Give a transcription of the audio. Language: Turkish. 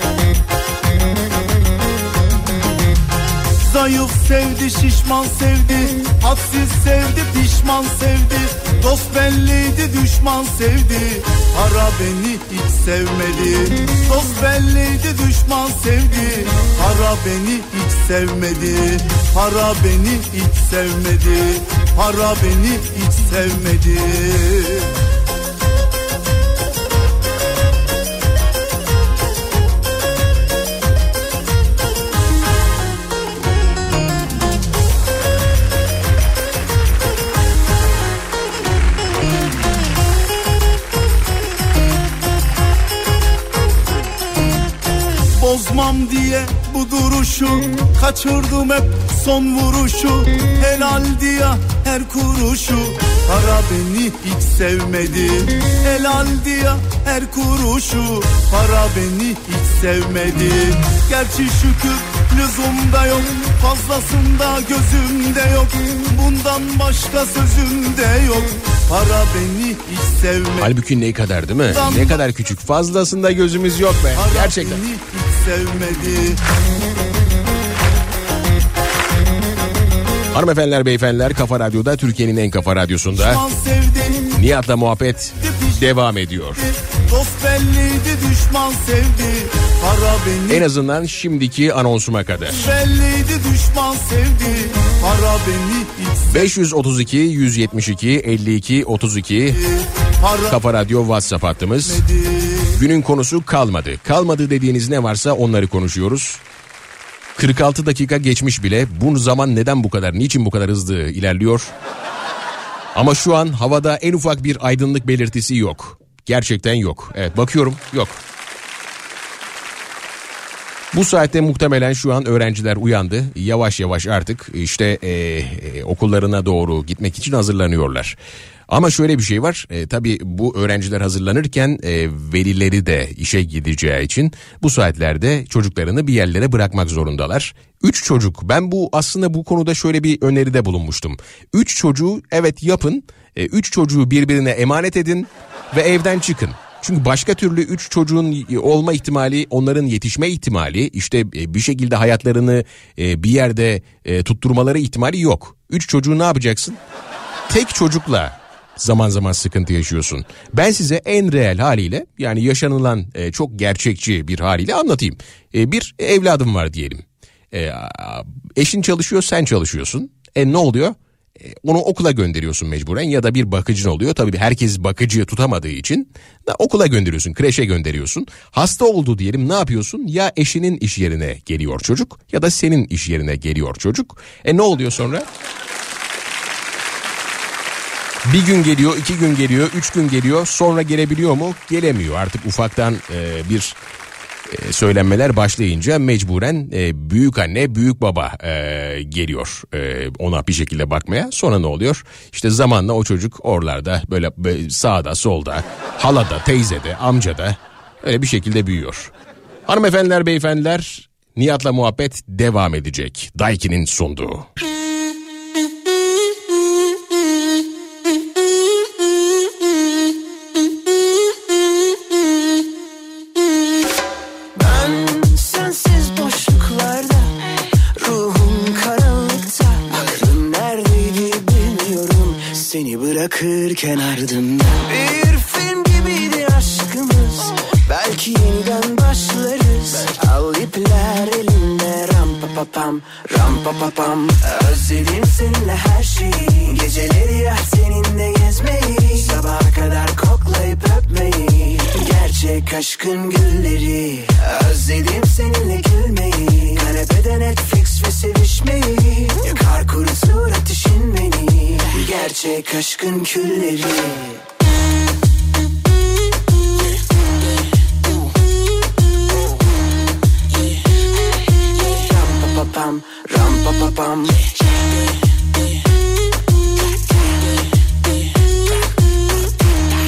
Zayıf sevdi şişman sevdi. Hadsiz sevdi pişman sevdi. Dost belliydi düşman sevdi. Para beni hiç sevmedi. Dost belliydi düşman sevdi. Para beni hiç sevmedi. Para beni hiç sevmedi. Para beni hiç sevmedi. Bozmam diye bu duruşu Kaçırdım hep son vuruşu. Helal diye her kuruşu. Para beni hiç sevmedi. Helal diye her kuruşu. Para beni hiç sevmedi. Gerçi şükür lüzumda yok. Fazlasında gözümde yok. Bundan başka sözümde yok. Para beni hiç sevmedi. Halbuki ne kadar değil mi? Ne kadar küçük. Fazlasında gözümüz yok be. Para Gerçekten. Sevmedi Hanımefendiler beyefendiler Kafa Radyo'da Türkiye'nin en kafa radyosunda Nihat'la muhabbet devam ediyor. Dost belliydi düşman sevdi Para beni En azından şimdiki anonsuma kadar. belliydi düşman sevdi Para beni hiç 532 172 52 32 Para Kafa Radyo WhatsApp hattımız. sevmedi Günün konusu kalmadı. Kalmadı dediğiniz ne varsa onları konuşuyoruz. 46 dakika geçmiş bile. Bu zaman neden bu kadar, niçin bu kadar hızlı ilerliyor? Ama şu an havada en ufak bir aydınlık belirtisi yok. Gerçekten yok. Evet bakıyorum yok. Bu saatte muhtemelen şu an öğrenciler uyandı. Yavaş yavaş artık işte e, e, okullarına doğru gitmek için hazırlanıyorlar. Ama şöyle bir şey var. E, tabii bu öğrenciler hazırlanırken e, velileri de işe gideceği için bu saatlerde çocuklarını bir yerlere bırakmak zorundalar. Üç çocuk. Ben bu aslında bu konuda şöyle bir öneride bulunmuştum. Üç çocuğu evet yapın. E, üç çocuğu birbirine emanet edin ve evden çıkın. Çünkü başka türlü üç çocuğun olma ihtimali, onların yetişme ihtimali, işte e, bir şekilde hayatlarını e, bir yerde e, tutturmaları ihtimali yok. Üç çocuğu ne yapacaksın? Tek çocukla zaman zaman sıkıntı yaşıyorsun. Ben size en reel haliyle yani yaşanılan e, çok gerçekçi bir haliyle anlatayım. E, bir evladım var diyelim. E, eşin çalışıyor sen çalışıyorsun. E ne oluyor? E, Onu okula gönderiyorsun mecburen ya da bir bakıcın oluyor. Tabii herkes bakıcıyı tutamadığı için da okula gönderiyorsun, kreşe gönderiyorsun. Hasta oldu diyelim ne yapıyorsun? Ya eşinin iş yerine geliyor çocuk ya da senin iş yerine geliyor çocuk. E ne oluyor sonra? Bir gün geliyor, iki gün geliyor, üç gün geliyor. Sonra gelebiliyor mu? Gelemiyor. Artık ufaktan e, bir e, söylenmeler başlayınca mecburen e, büyük anne, büyük baba e, geliyor e, ona bir şekilde bakmaya. Sonra ne oluyor? İşte zamanla o çocuk oralarda böyle, sağda, solda, halada, teyzede, amcada öyle bir şekilde büyüyor. Hanımefendiler, beyefendiler, Nihat'la muhabbet devam edecek. Daiki'nin sunduğu. Bırakırken ardımda. Bir film gibiydi aşkımız. Belki yeniden başlarız. Al ipler elimde Ram pa pa pam Ram pa pa pam Özledim seninle her şeyi. Geceleri ya seninle gezmeyi. Sabaha kadar koklayıp öpmeyi Gerçek aşkın gülleri. Özledim seninle gülmeyi. Kanepede Netflix ve sevişmeyi. Yakar kurutur ateşin beni. Gerçek aşkın külleri. Ram pa pa pam, ram pa pa pam. Ram